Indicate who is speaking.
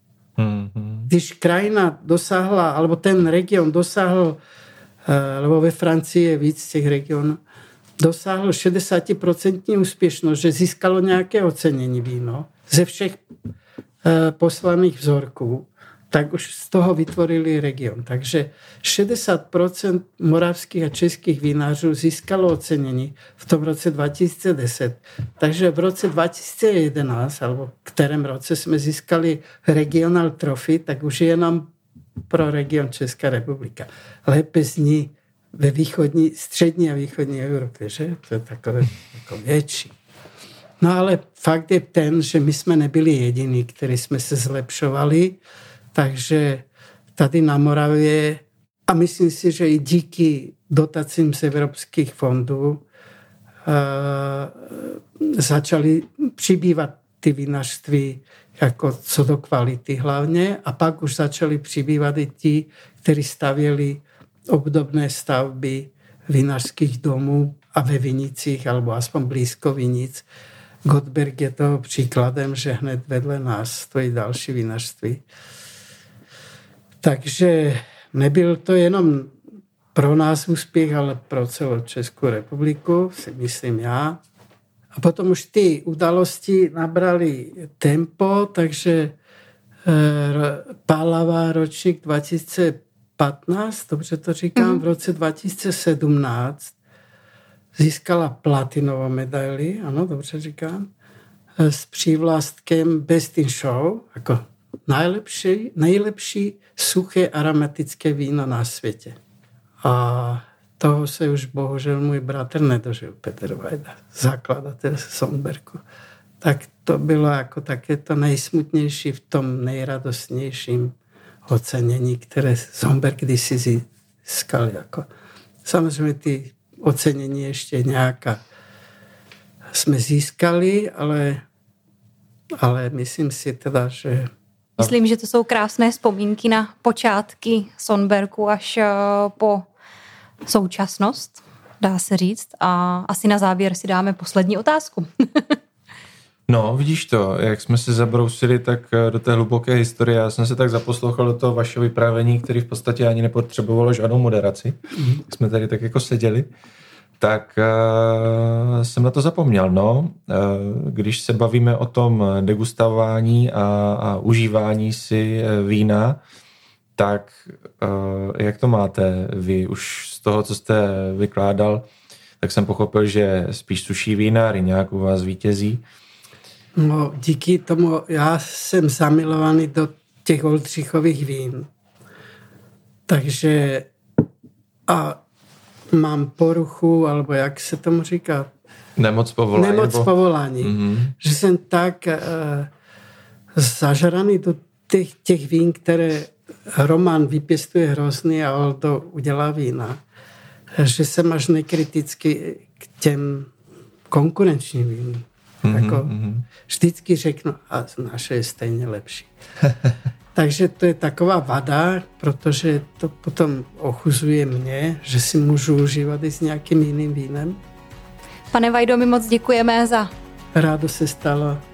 Speaker 1: Mm-hmm. Když krajina dosáhla, alebo ten region dosáhl, eh, lebo ve Francii je víc těch regionů, dosáhl 60% úspěšnost, že získalo nějaké ocenění víno ze všech eh, poslaných vzorků, tak už z toho vytvorili region. Takže 60% moravských a českých vinářů získalo ocenění v tom roce 2010. Takže v roce 2011, alebo v kterém roce jsme získali regional trophy, tak už je nám pro region Česká republika. Lépe zní ve východní, střední a východní Evropě, že? To je takové jako větší. No ale fakt je ten, že my jsme nebyli jediní, kteří jsme se zlepšovali, takže tady na Moravě, a myslím si, že i díky dotacím z evropských fondů, uh, začaly přibývat ty vinařství jako co do kvality hlavně a pak už začali přibývat i ti, kteří stavěli obdobné stavby vinařských domů a ve Vinicích, alebo aspoň blízko Vinic. Gottberg je toho příkladem, že hned vedle nás stojí další vinařství. Takže nebyl to jenom pro nás úspěch, ale pro celou Českou republiku, si myslím já. A potom už ty události nabrali tempo, takže eh, Pálava ročník 2000 2015, dobře to říkám, mm. v roce 2017 získala platinovou medaili, ano, dobře říkám, eh, s přívlastkem Best in Show, jako nejlepší, nejlepší suché aromatické víno na světě. A toho se už bohužel můj bratr nedožil, Petr Vajda, zakladatel Sonberku. Tak to bylo jako také to nejsmutnější v tom nejradostnějším ocenění, které Zomber kdysi získal. Jako. Samozřejmě ty ocenění ještě nějaká jsme získali, ale, ale myslím si teda, že
Speaker 2: Myslím, že to jsou krásné vzpomínky na počátky Sonberku až eh, po současnost, dá se říct. A asi na závěr si dáme poslední otázku.
Speaker 3: No, vidíš to, jak jsme se zabrousili tak eh, do té hluboké historie, já jsem se tak zaposlouchal do toho vašeho vyprávění, který v podstatě ani nepotřebovalo žádnou moderaci. Mm-hmm. Jsme tady tak jako seděli. Tak uh, jsem na to zapomněl, no. Uh, když se bavíme o tom degustování a, a užívání si vína, tak uh, jak to máte vy? Už z toho, co jste vykládal, tak jsem pochopil, že spíš suší vína, nějak u vás vítězí.
Speaker 1: No, díky tomu já jsem zamilovaný do těch Oldřichových vín. Takže a mám poruchu, alebo jak se tomu říká?
Speaker 3: Nemoc povolání.
Speaker 1: Nemoc nebo... povolání. Mm-hmm. Že jsem tak uh, zažraný do těch, těch vín, které Roman vypěstuje hrozný a Oldo udělá vína, že jsem až nekriticky k těm konkurenčním vínům. Mm-hmm, jako mm-hmm. vždycky řeknu, a naše je stejně lepší. Takže to je taková vada, protože to potom ochuzuje mě, že si můžu užívat i s nějakým jiným vínem.
Speaker 2: Pane Vajdo, my moc děkujeme za...
Speaker 1: Rádo se stalo.